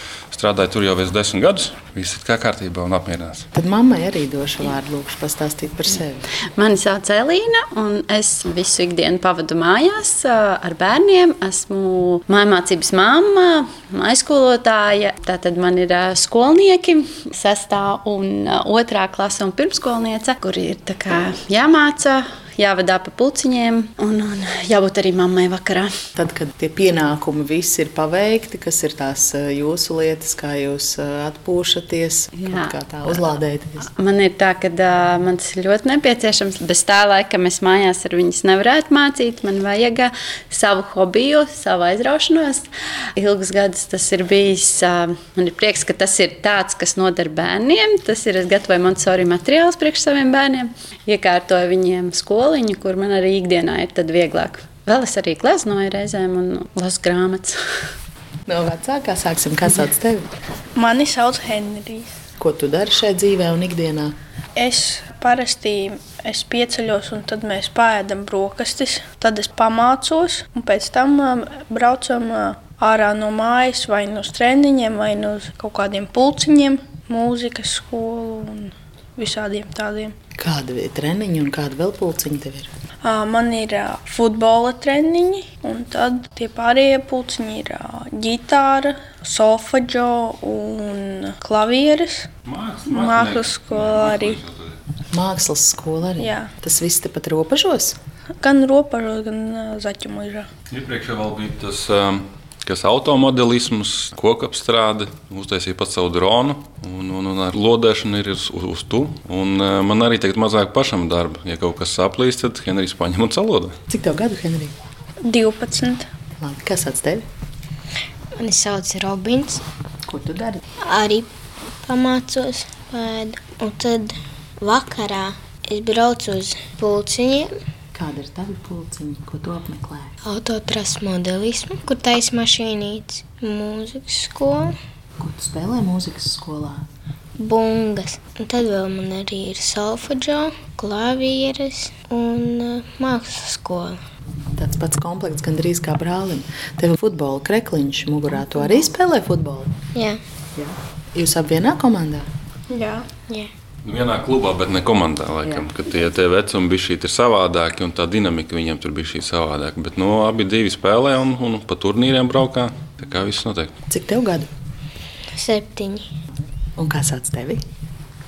Strādāju tur jau desmit gadus. Viss ir kā kārtībā un apmierināts. Tad mammai arī došu vārdu, lūkšu pastāstīt par sevi. Mani sauc Elīna, un es visu ikdienu pavadu mājās ar bērniem. Esmu mājmācības mamma, aizskolotāja. Tātad man ir skolnieki, sestā un otrā klase un pirmskolniece, kur ir jāmāca jāvadā pa puciņiem un, un jābūt arī mammai vakarā. Tad, kad tie pienākumi visi ir paveikti, kas ir tās eh, jūsu lietas, kā jūs eh, atpūšaties, kā tā uzlādēties? Man ir tā, ka uh, man tas ir ļoti nepieciešams. Bez tā laika mēs mājās ar viņus nevarētu mācīt. Man vajag savu hobiju, savu aizraušanos. Ilgus gadus tas ir bijis. Uh, man ir prieks, ka tas ir tāds, kas noder bērniem. Tas ir, es gatavoju Montesori materiālus priekš saviem bērniem, iekārtoju viņiem skolu skoliņu, kur man arī ikdienā ir vieglāk. Vēl es arī gleznoju reizēm un lasu grāmatas. no vecākā sāksim, kas sauc tevi? Mani sauc Henrijs. Ko tu dari šajā dzīvē un ikdienā? Es parasti es pieceļos, un tad mēs pēdam brokastis. Tad es pamācos, un pēc tam um, braucam uh, ārā no mājas, vai no treniņiem, vai no kaut kādiem pulciņiem, mūzikas skolu un visādiem tādiem. Kāda ir treniņa un kāda vēl pulciņa tev ir? Man ir futbola treniņi, un tad tie pārējie pulciņi ir ģitāra, solfeģo un klavieres. Mākslas skola arī. Mākslas skola arī. Jā. Tas viss tepat robežos? Gan robežos, gan zaķu mūžā. Iepriekš vēl bija tas. Um kas automodelisms, kokapstrāde, uztaisīja pats savu dronu, un, un, un ar lodēšanu ir uz, uz tu. Un, uh, man arī tagad mazāk pašam darba. Ja kaut kas saplīst, tad Henrijs paņem un salodā. Cik tev gadu, Henrij? 12. Labi, kas sauc tevi? Mani sauc Robins. Ko tu dari? Arī pamācos pēdu. Un tad vakarā es braucu uz pulciņiem Kāda ir tava pulciņa, ko tu apmeklē? Autotras modelismu, kur taisa mašīnītes, mūzikas skola. Ko tu spēlē mūzikas skolā? Bungas. Un tad vēl man arī ir solfeģo, klavieres un uh, mākslas skola. Tāds pats komplekts gandrīz kā brālim. Tev ir futbola krekliņš mugurā. Tu arī spēlē futbolu? Jā. Jā. Jūs abi vienā komandā? Jā. Jā. Vienā klubā, bet ne komandā. Laikam, kad tie, tie vecumi bija ir savādāki un tā dinamika viņiem tur bija savādāka. Bet no, nu, abi divi spēlē un, un pa turnīriem braukā. Tā kā viss notiek. Cik tev gadu? Septiņi. Un kā sauc tevi?